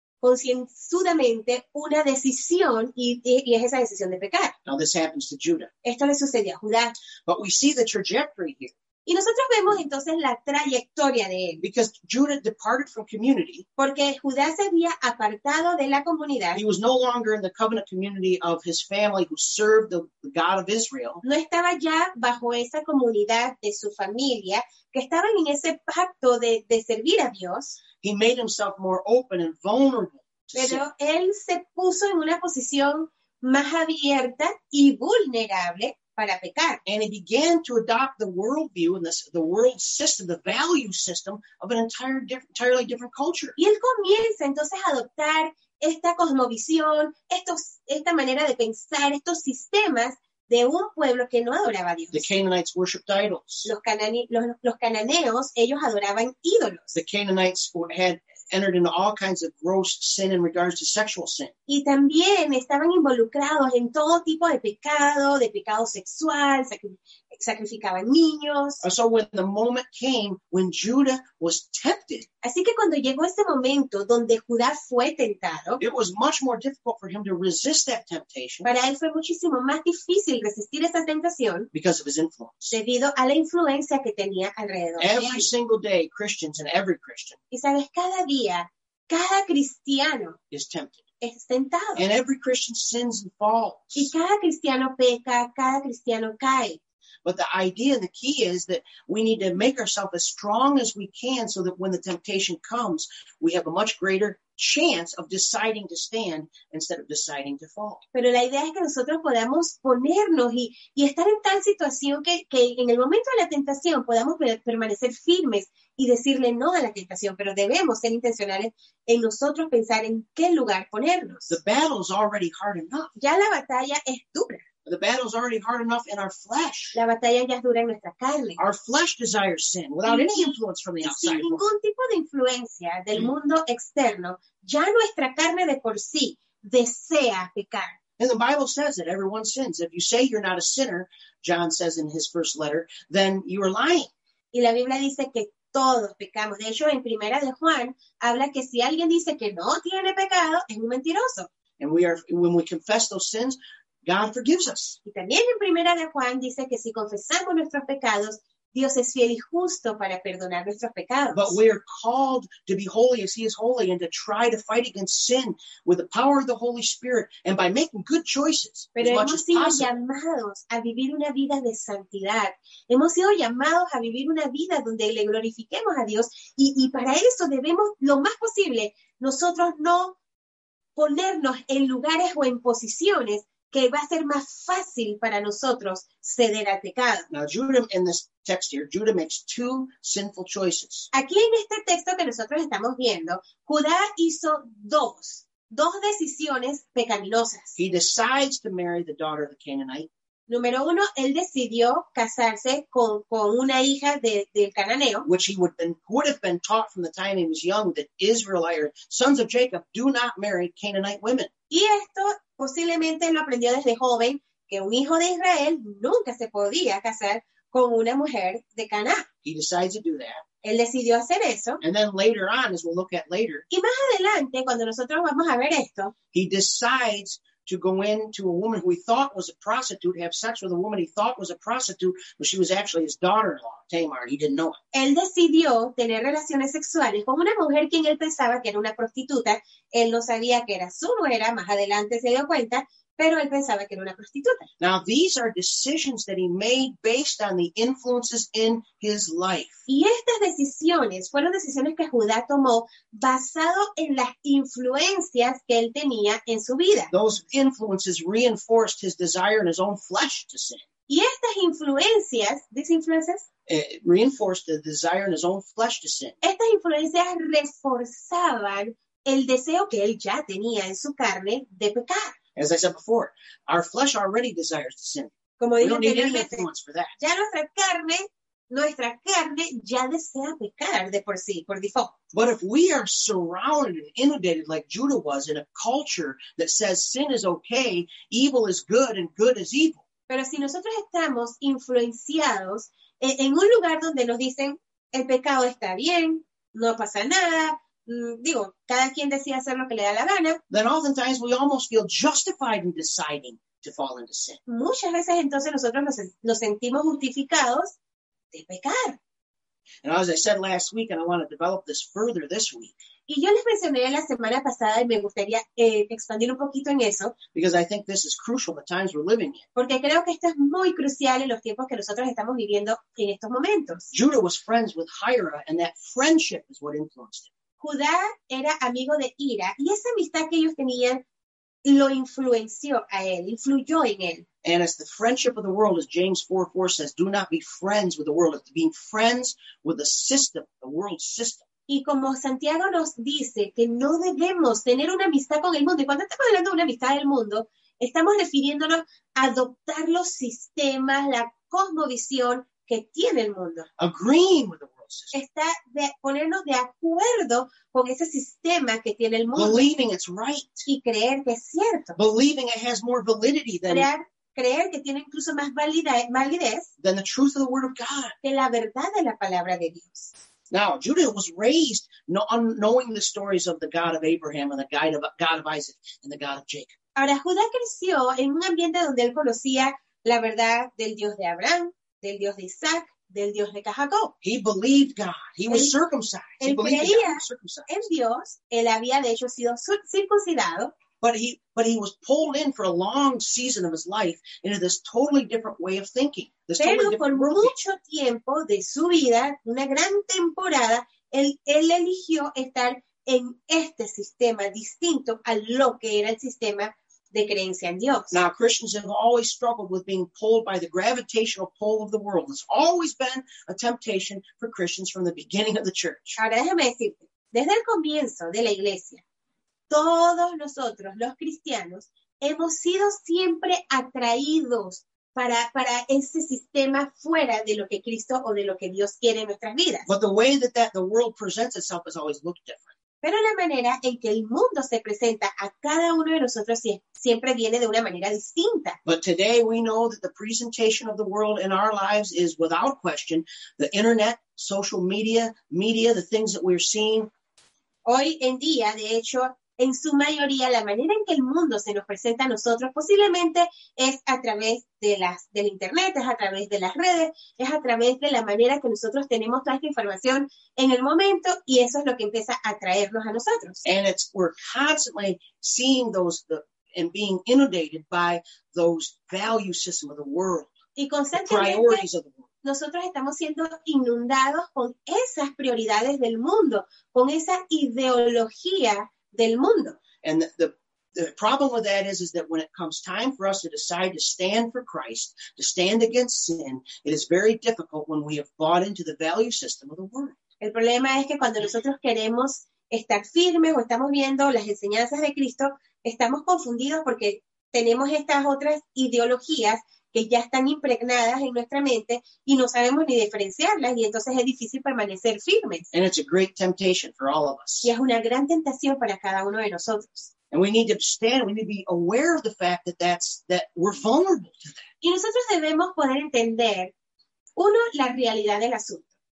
concienzudamente una decisión y, y- y es esa decisión de pecar. Now this happens to Judah. Esto le sucedió a Judá. But we see the trajectory here Y nosotros vemos entonces la trayectoria de él, because Judah departed from community. porque Judá se había apartado de la comunidad, He was no longer in the covenant community of his family who served the, the God of Israel. no estaba ya bajo esa comunidad de su familia, que estaban en ese pacto de, de servir a Dios, He made himself more open and vulnerable to sin. pero él se puso en una posición más abierta y vulnerable para pecar. and he began to adopt the worldview and this, the world system, the value system of an entire diff- entirely different culture. Y él comienza entonces a adoptar esta cosmovisión, estos, esta manera de pensar, estos sistemas de un pueblo que no adoraba a Dios. The Canaanites worshipped idols. Los, canani- los, los cananeos, ellos adoraban ídolos. The Canaanites were- had entered into all kinds of gross sin in regards to sexual sin. Y también estaban involucrados en todo tipo de pecado, de pecado sexual, sacri- sacrificaban niños. And Uh, so when the moment came when Judah was tempted, Así que cuando llegó ese momento donde Judá fue tentado, it was much more difficult for him to resist that temptation para él fue muchísimo más difícil resistir esa tentación because of his influence. debido a la influencia que tenía alrededor. de él. Every single day, Christians and every Christian Y sabes, cada día, cada cristiano is tempted. es tentado. And every Christian sins and falls. Y cada cristiano peca, cada cristiano cae. But the idea and the key is that we need to make ourselves as strong as we can so that when the temptation comes, we have a much greater chance of deciding to stand instead of deciding to fall. Pero la idea es que nosotros podamos ponernos y, y estar en tal situación que, que en el momento de la tentación podamos per- permanecer firmes y decirle no a la tentación, pero debemos ser intencionales en nosotros pensar en qué lugar ponernos. The battle is already hard enough. Ya la batalla es dura, The battle is already hard enough in our flesh. la batalla ya es dura en nuestra carne. Our flesh desires sin without any influence from the sin outside world. ningún tipo de influencia del mundo externo, ya nuestra carne de por sí desea pecar. And the Bible says that everyone sins. If you say you're not a sinner, John says in his first letter, then you are lying. Y la Biblia dice que todos pecamos. De hecho, en Primera de Juan habla que si alguien dice que no tiene pecado, es un mentiroso. And we are when we confess those sins, God forgives us. Y también en Primera de Juan dice que si confesamos nuestros pecados, Dios es fiel y justo para perdonar nuestros pecados. But we are called to be holy as He is holy and to try to fight against sin with the power of the Holy Spirit and by making good choices Pero as much hemos as sido possible. llamados a vivir una vida de santidad. Hemos sido llamados a vivir una vida donde le glorifiquemos a Dios. Y, y para eso debemos, lo más posible, nosotros no ponernos en lugares o en posiciones que va a ser más fácil para nosotros ceder al pecado. Now, Judah, in this text here, Judah makes two sinful choices. Aquí en este texto que nosotros estamos viendo, Judá hizo dos, dos decisiones pecaminosas. He decides to marry the daughter of the Canaanite, Número uno, él decidió casarse con, con una hija de- del cananeo, which he would, been, would have been taught from the time he was young that Israel or sons of Jacob do not marry Canaanite women. y esto posiblemente lo aprendió desde joven, que un hijo de Israel nunca se podía casar con una mujer de Canaán. He decides to do that. Él decidió hacer eso. And then later on, as we'll look at later, Y más adelante, cuando nosotros vamos a ver esto, he decides to go into a woman who he thought was a prostitute, have sex with a woman he thought was a prostitute, but she was actually his daughter-in-law, Tamar. He didn't know it. él decidió tener relaciones sexuales con una mujer quien él pensaba que era una prostituta. Él no sabía que era su nuera, más adelante se dio cuenta, pero él pensaba que era una prostituta. Now, these are decisions that he made based on the influences in his life. Y estas decisiones fueron decisiones que Judá tomó basado en las influencias que él tenía en su vida. Those influences reinforced his desire in his own flesh to sin. Y estas influencias, ¿dice influencias? It reinforced the desire in his own flesh to sin. Estas influencias reforzaban el deseo que él ya tenía en su carne de pecar. As I said before, our flesh already desires to sin. Como We dije don't need any anteriormente, influence for that. ya nuestra carne, nuestra carne ya desea pecar de por sí, por default. But if we are surrounded and inundated like Judah was in a culture that says sin is okay, evil is good, and good is evil, Pero si nosotros estamos influenciados eh, en un lugar donde nos dicen el pecado está bien, no pasa nada, mm, digo, cada quien decide hacer lo que le da la gana, then oftentimes we almost feel justified in deciding to fall into sin. muchas veces entonces nosotros nos, nos sentimos justificados de pecar. And as I said last week, and I want to develop this further this week, Y yo les mencioné la semana pasada y me gustaría eh, expandir un poquito en eso, because I think this is crucial in the times we're living in. porque creo que esto es muy crucial en los tiempos que nosotros estamos viviendo en estos momentos. Judah was friends with Hira, and that friendship is what influenced him. Judá era amigo de Ira y esa amistad que ellos tenían lo influenció a él, influyó en él. And it's the friendship of the world, as James 4 4 says, do not be friends with the world. It's being friends with the system, the world system. Y como Santiago nos dice que no debemos tener una amistad con el mundo, y cuando estamos hablando de una amistad del mundo, estamos refiriéndonos a adoptar los sistemas, la cosmovisión que tiene el mundo. agreeing with the world system, Está de ponernos de acuerdo con ese sistema que tiene el mundo believing it's right, y creer que es cierto. believing it has more validity than, Crear- creer que tiene incluso más valida- validez than the truth of the Word of God. que la verdad de la palabra de Dios. Now, Judah was raised kno- un- knowing the stories of the God of Abraham and the God of, God of Isaac and the God of Jacob. Ahora, Judá creció en un ambiente donde él conocía la verdad del Dios de Abraham, del Dios de Isaac, del Dios de Jacob. He believed God. He was Él- circumcised. He él believed in God. He creía was circumcised. En Dios, él había de hecho sido cir- circuncidado, But he, but he was pulled in for a long season of his life into this totally different way of thinking. This totally pero por different worldview. mucho tiempo de su vida, una gran temporada, él, él eligió estar en este sistema distinto a lo que era el sistema de creencia en Dios. Now, Christians have always struggled with being pulled by the gravitational pull of the world. It's always been a temptation for Christians from the beginning of the church. Ahora déjame decirte, desde el comienzo de la iglesia, todos nosotros, los cristianos, hemos sido siempre atraídos para, para ese sistema fuera de lo que Cristo o de lo que Dios quiere en nuestras vidas. But the way that, that the world presents itself has always looked different. Pero la manera en que el mundo se presenta a cada uno de nosotros sie- siempre viene de una manera distinta. But today we know that the presentation of the world in our lives is without question the internet, social media, media, the things that we're seeing. Hoy en día, de hecho, en su mayoría, la manera en que el mundo se nos presenta a nosotros posiblemente es a través de las, del Internet, es a través de las redes, es a través de la manera que nosotros tenemos toda esta información en el momento y eso es lo que empieza a atraernos a nosotros. And it's we're constantly seeing those the, and being inundated by those value system of the world, Y the constantemente priorities of the world. nosotros estamos siendo inundados con esas prioridades del mundo, con esa ideología del mundo. And the, the the problem with that is, is that when it comes time for us to decide to stand for Christ, to stand against sin, it is very difficult when we have bought into the value system of the world. El problema es que cuando nosotros queremos estar firmes o estamos viendo las enseñanzas de Cristo, estamos confundidos porque tenemos estas otras ideologías que ya están impregnadas en nuestra mente y no sabemos ni diferenciarlas y entonces es difícil permanecer firmes. And it's a great temptation for all of us. Y es una gran tentación para cada uno de nosotros. And we need to stand, we need to be aware of the fact that that's, that we're vulnerable to that. Y nosotros debemos poder entender, uno, la realidad del asunto.